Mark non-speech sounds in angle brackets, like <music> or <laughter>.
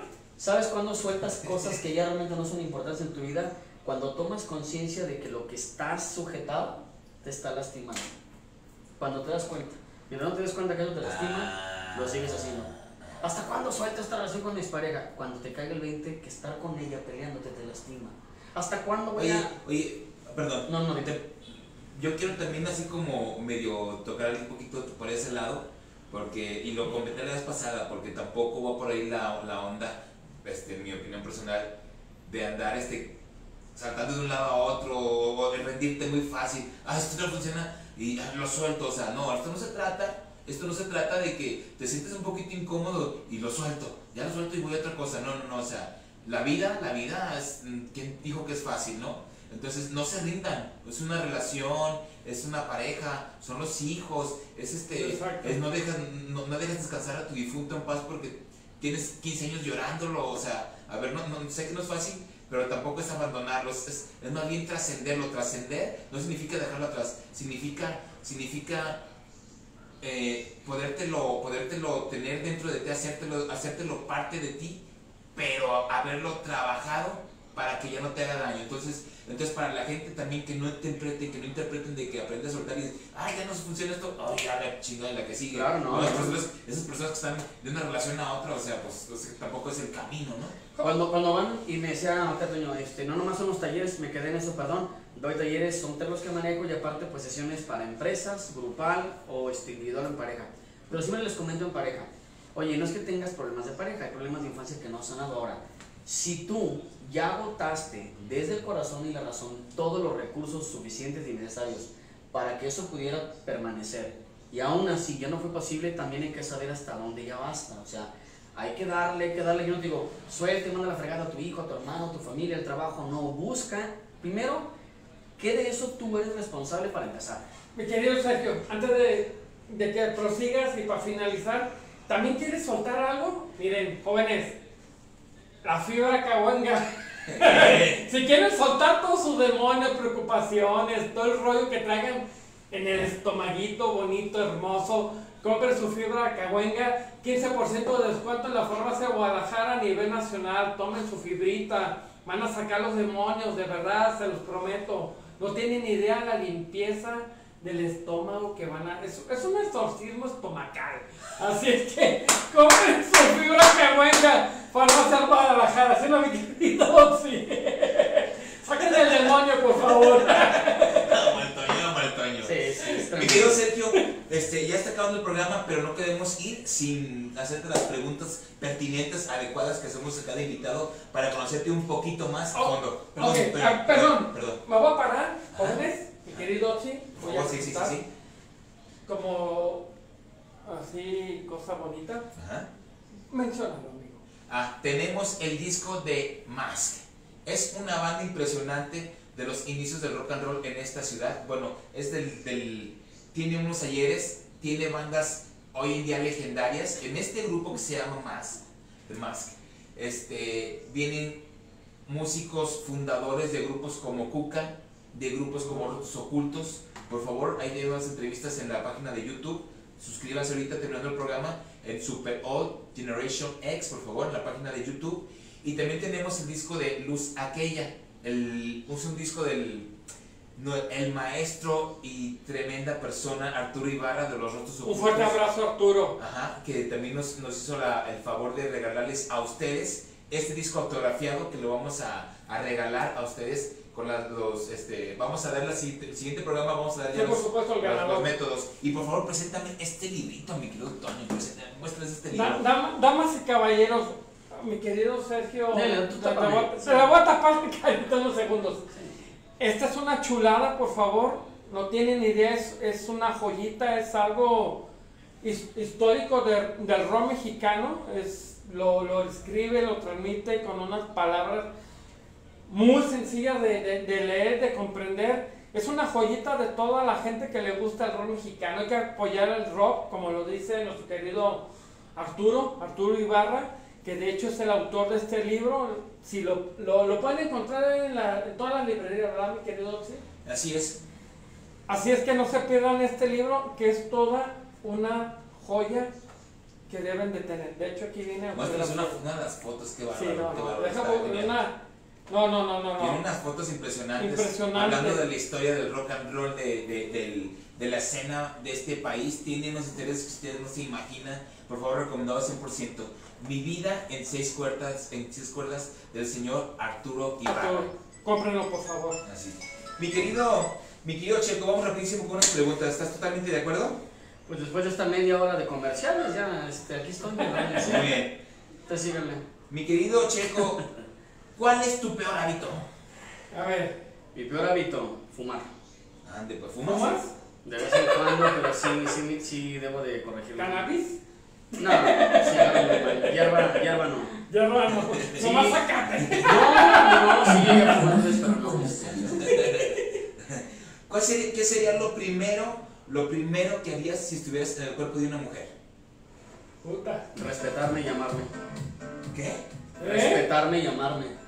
¿Sabes cuándo sueltas cosas que ya realmente no son importantes en tu vida? Cuando tomas conciencia de que lo que estás sujetado te está lastimando. Cuando te das cuenta. Mientras no te des cuenta que eso te lastima, lo sigues haciendo. ¿Hasta cuándo suelto esta relación con mi pareja? Cuando te caiga el 20, que estar con ella peleándote te lastima. ¿Hasta cuándo voy Oye, a.? oye, perdón. No, no. Te- yo quiero también así como medio tocar un poquito por ese lado, porque, y lo comenté la vez pasada, porque tampoco va por ahí la, la onda, este, en mi opinión personal, de andar este, saltando de un lado a otro, o de rendirte muy fácil, ah, esto no funciona, y ah, lo suelto, o sea, no, esto no se trata, esto no se trata de que te sientes un poquito incómodo y lo suelto, ya lo suelto y voy a otra cosa, no, no, no, o sea, la vida, la vida, es, ¿quién dijo que es fácil, no? Entonces no se rindan, es una relación, es una pareja, son los hijos, es este, Exacto. es no dejas, no, no dejas descansar a tu difunto en paz porque tienes 15 años llorándolo, o sea, a ver, no, no sé que no es fácil, pero tampoco es abandonarlo, es, es, es más bien trascenderlo, trascender no significa dejarlo atrás, significa, significa eh, podértelo, podértelo tener dentro de ti, hacértelo, hacértelo parte de ti, pero haberlo trabajado para que ya no te haga daño. Entonces, entonces para la gente también que no interpreten, que no interpreten de que aprende a soltar y dices, ah, ya no funciona esto, ay, ya la chingada la que sigue. Claro, no, Esas personas, esas personas que están de una relación a otra, o sea, pues o sea, tampoco es el camino, ¿no? Cuando, cuando van y me decía Toño, este, no nomás son los talleres, me quedé en eso, perdón. Doy talleres, son los que manejo y aparte pues sesiones para empresas, grupal o este, individual en pareja. Pero siempre les comento en pareja. Oye, no es que tengas problemas de pareja, hay problemas de infancia que no son ahora. Si tú ya agotaste desde el corazón y la razón todos los recursos suficientes y necesarios para que eso pudiera permanecer y aún así ya no fue posible, también hay que saber hasta dónde ya basta. O sea, hay que darle, hay que darle. Yo no digo, suelte, manda la fregada a tu hijo, a tu hermano, a tu familia, el trabajo. No, busca. Primero, ¿qué de eso tú eres responsable para empezar? Mi querido Sergio, antes de, de que prosigas y para finalizar, ¿también quieres soltar algo? Miren, jóvenes, la fibra cahuenga. <laughs> si quieren soltar todos sus demonios, preocupaciones, todo el rollo que traigan en el estomaguito bonito, hermoso, compren su fibra cahuenga, 15% de descuento en la farmacia Guadalajara a nivel nacional, tomen su fibrita, van a sacar los demonios, de verdad, se los prometo. No tienen idea la limpieza del estómago que van a... Es, es un exorcismo estomacal. Así es que compren su fibra cahuenga, farmacia Guadalajara, ¿sí no, mi querido? Sí. Saquen el demonio, por favor. Mi querido Sergio, este, ya está acabando el programa, pero no queremos ir sin hacerte las preguntas pertinentes, adecuadas que hacemos a cada invitado para conocerte un poquito más a Oh, fondo. ok, ah, perdón. perdón. Me voy a parar, jóvenes, mi querido Ochi. Por Voy a favor, sí, sí, sí, contar sí. Como así, cosa bonita. Ajá. Menciónalo, amigo. Ah, tenemos el disco de Mask. Es una banda impresionante de los inicios del rock and roll en esta ciudad. Bueno, es del, del- tiene unos ayeres, tiene bandas hoy en día legendarias. En este grupo que se llama Mask, The Mask, este, vienen músicos fundadores de grupos como Kuka, de grupos como Los Ocultos. Por favor, hay nuevas entrevistas en la página de YouTube. Suscríbanse ahorita terminando el programa en Super Old Generation X, por favor, en la página de YouTube. Y también tenemos el disco de Luz Aquella. El, es un disco del el maestro y tremenda persona Arturo Ibarra de los Rostros Un Ocultos. fuerte abrazo, Arturo. Ajá, que también nos, nos hizo la- el favor de regalarles a ustedes este disco autografiado que lo vamos a, a regalar a ustedes con las- los, este, vamos a dar la siguiente, el siguiente programa, vamos a dar Sí, ya por los, supuesto, el los- los métodos. Y por favor, preséntame este librito, mi querido Tony, muéstrales este Da- libro. dam- damas y caballeros, mi querido Sergio, Dale, tú te, la voy a tapar carita en <laughs> unos segundos. Esta es una chulada, por favor. No tienen idea, es, es una joyita, es algo his- histórico de- del rock mexicano. Es, lo, lo escribe, lo transmite con unas palabras muy sencillas de, de- de leer, de comprender. Es una joyita de toda la gente que le gusta el rock mexicano. Hay que apoyar el rock, como lo dice nuestro querido Arturo, Arturo Ibarra, que de hecho es el autor de este libro. Si lo, lo, lo pueden encontrar en, la, en todas las librerías, ¿verdad, mi querido Oxy? Así es. Así es que no se pierdan este libro, que es toda una joya que deben de tener. De hecho, aquí viene... Una, una de las fotos, qué Sí, bárbaro, no, no, deja una... No, no, no, no, Tiene unas fotos impresionantes, Impresionante. hablando de la historia del rock and roll, de, de- del, de la escena de este país, tiene unos intereses que ustedes no se imaginan. Por favor, recomendado 100%. Mi vida en seis cuerdas, en seis cuerdas del señor Arturo Ibarra. Cómprenlo, por favor. Así. Mi querido, mi querido Checo, vamos rapidísimo con unas preguntas. ¿Estás totalmente de acuerdo? Pues después de esta media hora de comerciales, ya este, aquí estoy. ¿verdad? Muy bien. Entonces síganme. Mi querido Checo, ¿cuál es tu peor hábito? A ver, Mi peor hábito, fumar. Ande, pues fumas. ¿fumas? De vez en cuando, pero sí, sí, sí debo de corregirlo. ¿Cannabis? No, cigarro, hierba, hierba no. Ya no, no. Sí. Nomás sacate. No, no, sí llegué a fumar antes, pero no. ¿Cuál sería, ¿Qué sería lo primero, lo primero que harías si estuvieras en el cuerpo de una mujer? Puta. Respetarme y amarme. ¿Qué? ¿Eh? Respetarme y amarme.